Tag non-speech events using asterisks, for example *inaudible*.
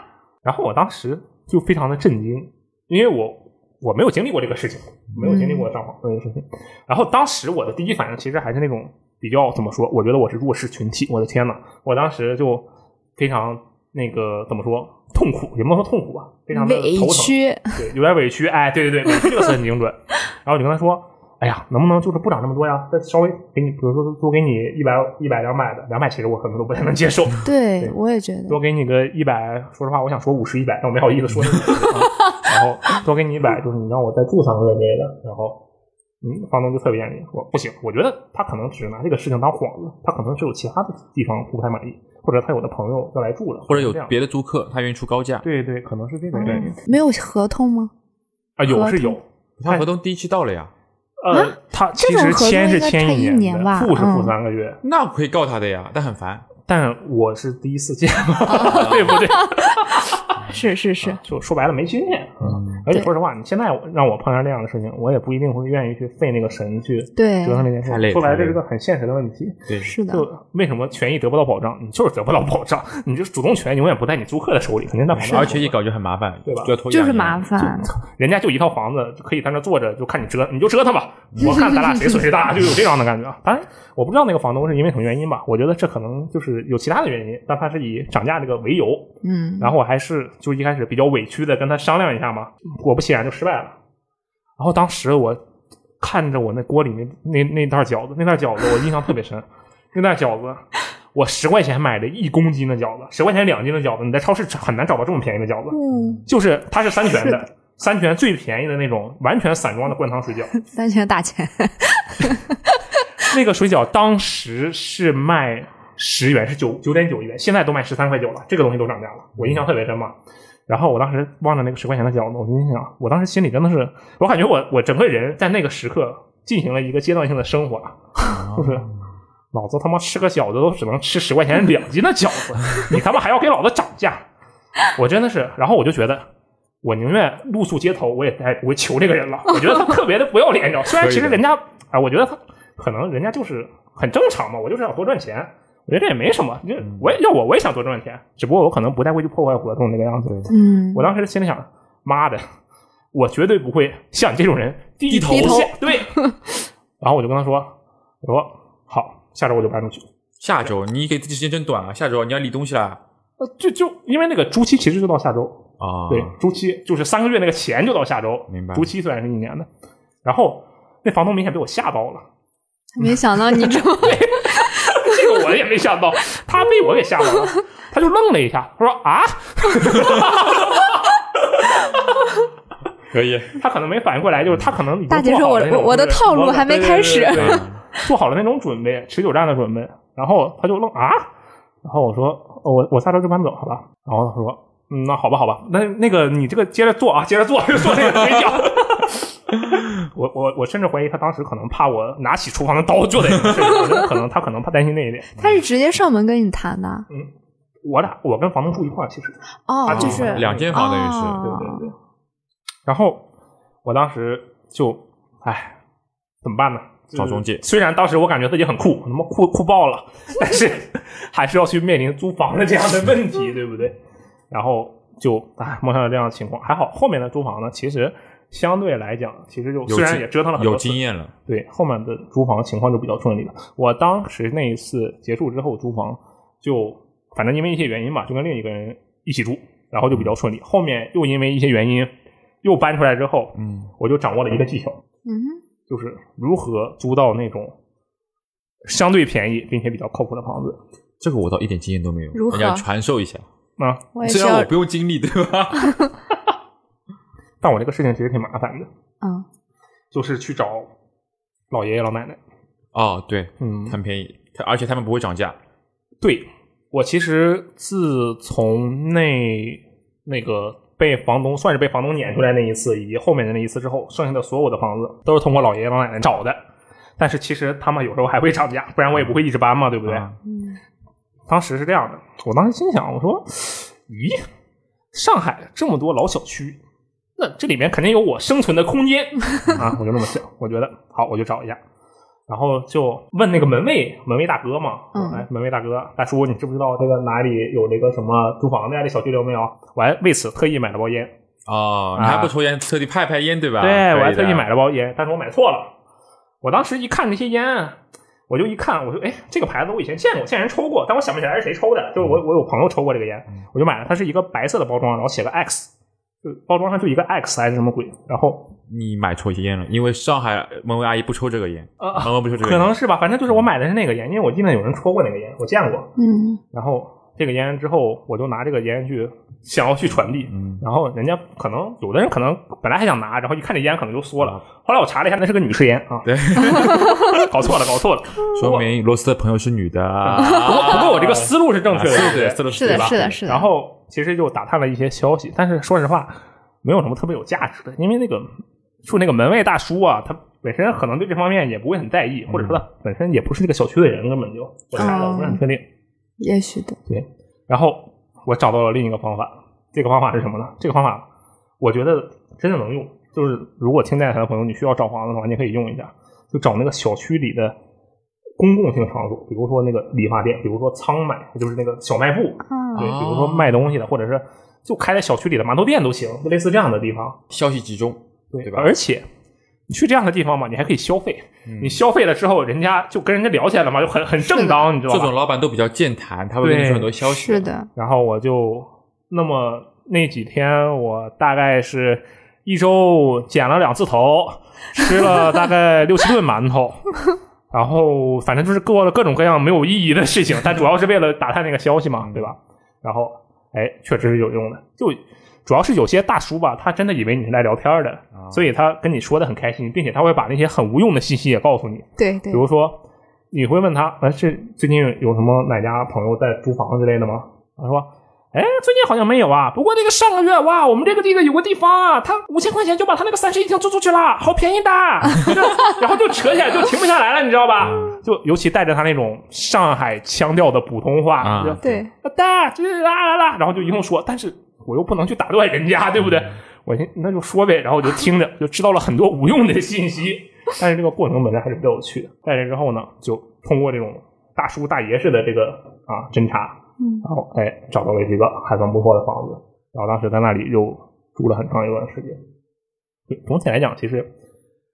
然后我当时就非常的震惊，因为我我没有经历过这个事情，没有经历嗯过涨房这个事情。然后当时我的第一反应其实还是那种比较怎么说？我觉得我是弱势群体。我的天呐，我当时就非常那个怎么说痛苦，也不能说痛苦吧，非常的委头疼。 *laughs* 屈，对，有点委屈。哎，对对对，委屈这个词很精准。然后我就跟他说，哎呀，能不能就是不涨这么多呀？再稍微给你，比如说多给你一百、一百、两百的，两百其实我可能都不太能接受，对对我也觉得，多给你个一百。说实话，我想说五十、一百，但我没好意思说那个、啊。 *laughs* 然后多给你一百，就是你让我再住三个月之类的。然后，嗯，房东就特别严厉，说不行。我觉得他可能只是拿这个事情当幌子，他可能是有其他的地方不太满意，或者他有的朋友要来住了，或者有这样别的租客他愿意出高价。对对，可能是这个嗯原因没有合同吗？啊，有是合同啊有。他合同第一期到了呀，呃，他其这实种合同签是应该签差一年年的，吧付是付嗯三个月，那我可以告他的呀，但 *laughs* 很烦。但我是第一次见，啊对不对？是是是， *laughs* 就说白了没经验。嗯，而且对说实话，你现在让我碰上这样的事情，我也不一定会愿意去费那个神去对啊折腾这件事太累。说白太了，这累是个很现实的问题。对， *laughs* 是的，就为什么权益得不到保障？你就是得不到保障，你这主动权永远不在你租客的手里，肯定在房东。而且一搞就很麻烦，对吧就要拖一就两是年麻。 *laughs* 烦，人家就一套房子，就可以在那坐着，就看你折，你就折腾 *laughs* 吧。我看咱俩谁损失大，就有这样的感觉。啊当然，我不知道那个房东是因为什么原因吧，我觉得这可能就是有其他的原因，但他是以涨价这个为由。嗯，然后我还是就一开始比较委屈的跟他商量一下嘛，果不其然就失败了。然后当时我看着我那锅里那那那袋饺子，那袋饺子我印象特别深，那袋饺子。我十块钱买的一公斤的饺子，十块钱两斤的饺子，你在超市很难找到这么便宜的饺子。嗯，就是它是三全的，三全最便宜的那种完全散装的灌汤水饺。三千大钱，那个水饺当时是卖十元，是九九点九元，现在都卖十三块九了，这个东西都涨价了，我印象特别深嘛。然后我当时望着那个十块钱的饺子，我心想，我当时心里真的是，我感觉我我整个人在那个时刻进行了一个阶段性的啊升华，就是老子他妈吃个饺子都只能吃十块钱两斤的饺子，你他妈还要给老子涨价，我真的是，然后我就觉得。我宁愿露宿街头，我也再也不会求这个人了。我觉得他特别的不要脸，你知道？虽然其实人家，啊，我觉得他可能人家就是很正常嘛，我就是想多赚钱，我觉得这也没什么。就我也要我我也想多赚钱，只不过我可能不太会去破坏合同那个样子。嗯我，当时心里想，妈的，我绝对不会像你这种人低头低头下对。然后我就跟他说，我说好，下周我就搬出去。下周你给自己时间真短啊，下周你要理东西啦呃就就因为那个租期其实就到下周，啊。对，租期就是三个月那个钱就到下周，明白租期虽然是一年的，然后那房东明显被我吓到了，没想到你这么，这个我也没想到，他被我给吓到了，他就愣了一下，他说啊，可以。他可能没反应过来，就是他可能已经大姐做好说了我那种我我的就是套路我还没对开对始对 *laughs* 对对嗯做好了那种准备，持久战的准备，然后他就愣啊，然后我说哦我我下周就搬走好吧，然后他说嗯那好吧好吧，那那个你这个接着做啊，接着做， *laughs* 就做那个啊水饺。我我我甚至怀疑他当时可能怕我拿起厨房的刀做的这个事情，我觉得可能他可能怕担心那一点。他是直接上门跟你谈的，我俩我跟房东住一块儿，其实哦啊，就是两间房等于是对哦对对。然后我当时就，哎，怎么办呢？就是找中介虽然当时我感觉自己很酷，他妈酷酷爆 *laughs* 了，但是还是要去面临租房的这样的问题， *laughs* 对不对？然后就哎，摸上了这样的情况，还好后面的租房呢，其实相对来讲，其实就有虽然经也折腾了很多有次经验了，对，后面的租房情况就比较顺利了。我当时那一次结束之后，租房就反正因为一些原因吧，就跟另一个人一起住，然后就比较顺利。后面又因为一些原因又搬出来之后，嗯，我就掌握了一个技巧，嗯就是如何租到那种相对便宜并且比较靠谱的房子。这个我倒一点经验都没有，如何人家传授一下，啊，哼，我也虽是然要我不用经历，对吧？但我这个事情其实挺麻烦的，嗯就是去找老爷爷老奶奶。哦，对，嗯，很便宜，它而且他们不会涨价，对我其实自从那那个被房东算是被房东撵出来那一次，以及后面的那一次之后，剩下的所有的房子都是通过老爷爷老奶奶找的。但是其实他们有时候还会涨价，不然我也不会一直搬嘛，对不对？啊嗯当时是这样的，我当时心想，我说，咦，上海这么多老小区，那这里面肯定有我生存的空间啊！我就这么想，我觉得好，我就找一下，然后就问那个门卫，门卫大哥嘛，我说嗯哎，门卫大哥，大叔，你知不知道这个哪里有这个什么租房的呀？这小区里有没有？我还为此特意买了包烟，哦，你还啊不抽烟，特地派派烟，对吧？对我还啊可以的特意买了包烟，但是我买错了。我当时一看这些烟，我就一看，我说，哎，这个牌子我以前见过，见人抽过，但我想不起来是谁抽的。就是我，嗯我有朋友抽过这个烟，我就买了。它是一个白色的包装，然后写个 X，就包装上就一个 X 还是什么鬼。然后你买抽烟了，因为上海门卫阿姨不抽这个烟，啊门卫不抽这可个烟，能是吧，反正就是我买的是那个烟，因为我记得有人抽过那个烟，我见过。嗯然后这个烟之后，我就拿这个烟去想要去传递，嗯然后人家可能有的人可能本来还想拿，然后一看这烟可能就缩了啊。后来我查了一下，那是个女士烟啊，对， *laughs* 搞错了，搞错了。说明罗斯的朋友是女的。啊不过不过我这个思路是正确的，对不对对思路是啊对的吧是的是的，然后其实就打探了一些消息，但是说实话，没有什么特别有价值的，因为那个就那个门卫大叔啊，他本身可能对这方面也不会很在意，或者说他本身也不是这个小区的人，根本就我查了，我不是很确定。也许的然后我找到了另一个方法，这个方法是什么呢？这个方法我觉得真的能用，就是如果听电台的朋友你需要找房子的话，你可以用一下，就找那个小区里的公共性场所，比如说那个理发店，比如说仓买，就是那个小卖部，啊对，哦比如说卖东西的，或者是就开在小区里的馒头店都行，就类似这样的地方，消息集中，对对吧嗯而且你去这样的地方嘛，你还可以消费，你消费了之后，人家就跟人家聊起来了嘛，就很很正当，你知道这吧？种老板都比较健谈，他会跟你对说很多消息。啊是，的，然后我就那么那几天，我大概是一周剪了两次头，吃了大概六七顿馒头，然后反正就是做了各种各样没有意义的事情，但主要是为了打探那个消息嘛，对吧？然后哎，确实是有用的，就。主要是有些大叔吧，他真的以为你是来聊天的，所以他跟你说的很开心，并且他会把那些很无用的信息也告诉你。对比，对如说，你会问他，哎，是最近有什么哪家朋友在租房之类的吗？他说，哎，最近好像没有啊，不过那个上个月哇，我们这个地个有个地方啊，他五千块钱就把他那个三室一厅租出去了，好便宜的， *laughs* 就然后就扯起来就停不下来了，你知道吧？就尤其带着他那种上海腔调的普通话，啊就对啊，哒，就是啦啦啦，然后就一通说，但是我又不能去打断人家，对不对？我寻那就说呗，然后我就听着，就知道了很多无用的信息。但是这个过程本来还是比较有趣的。在这之后呢，就通过这种大叔大爷式的这个啊侦查，嗯然后哎找到了一个还算不错的房子，然后当时在那里又住了很长一段时间。对总体来讲，其实